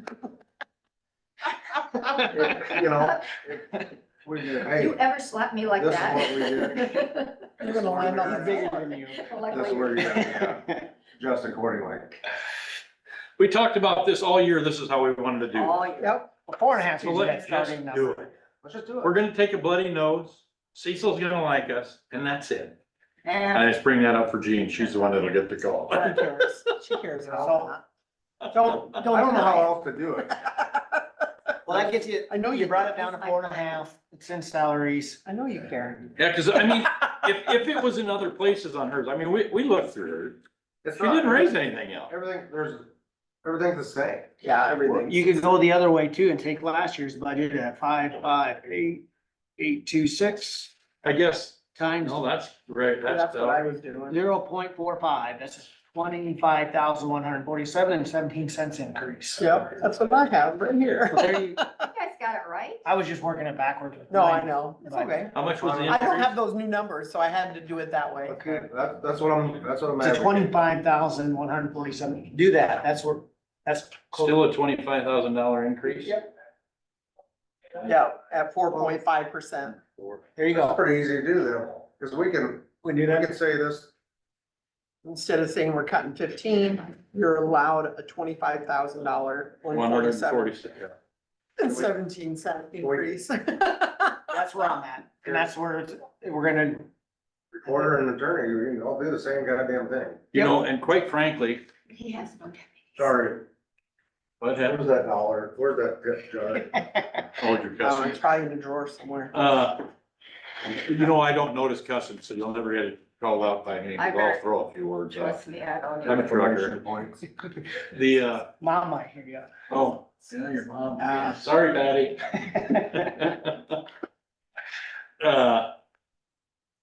you know, we do, hey, You ever slap me like This is that? what we did. You're gonna land on the bigger than you. Like That's we- where you're at, yeah. just accordingly. We talked about this all year. This is how we wanted to do. Oh, yeah. Yep, four and a half So is that let's just starting do number. it. Let's just do We're gonna take a bloody nose. Cecil's gonna like us and that's it. And I just bring that up for Jean. She's the one that'll get the call. She cares. She cares about Don't, I don't don't know how deny it. else to do it. Well, that gets you, I know you brought it down to four and a half, it's in salaries. that. I know you care. Yeah, cause I mean, if, if it was in other places on hers, I mean, we, we looked through her. It's She not- didn't raise anything else. Everything, there's, everything's the same. Yeah, everything. You could go the other way too and take last year's budget at five, five, eight, eight, two, six I guess, times no, that's right, that's, That's what I uh, was doing. zero point four five, that's twenty-five thousand one hundred forty-seven and seventeen cents increase. Yep, that's what I have right here. Well, there you- you guys got it right? I was just working it backwards. with No, I mine. know. It's okay. how much was the I don't have increase? those new numbers, so I had to do it that way. Okay. That, that's what I'm, that's what I'm. It's a advocating. twenty-five thousand one hundred forty-seven, do that, that's where, that's. close. Still a twenty-five thousand dollar increase? Yep. Yeah, at four point five percent. There It's you go, pretty easy to do though, because we can, we do we that, can say this, Instead of saying we're cutting fifteen, you're allowed a twenty-five thousand dollar, One one hundred and forty-seven forty-six. and seventeen cent increase. that's where I'm at, and that's where it's, we're gonna, recorder and attorney, you can all do the same goddamn thing. You know, and quite frankly, He has no deputies. Sorry, what happened? where's that dollar? Where's that tip jar? Hold your Oh, cussing. it's probably in the drawer somewhere. Uh, you know, I don't notice cussing, so you'll never get it called out by me, I 'cause I'll throw a few words out. Trust me, I don't. I'm a know. trucker. Points. The, uh, mom might hear you. oh. Yeah, your mom. Ah. Sorry, Patty. Uh,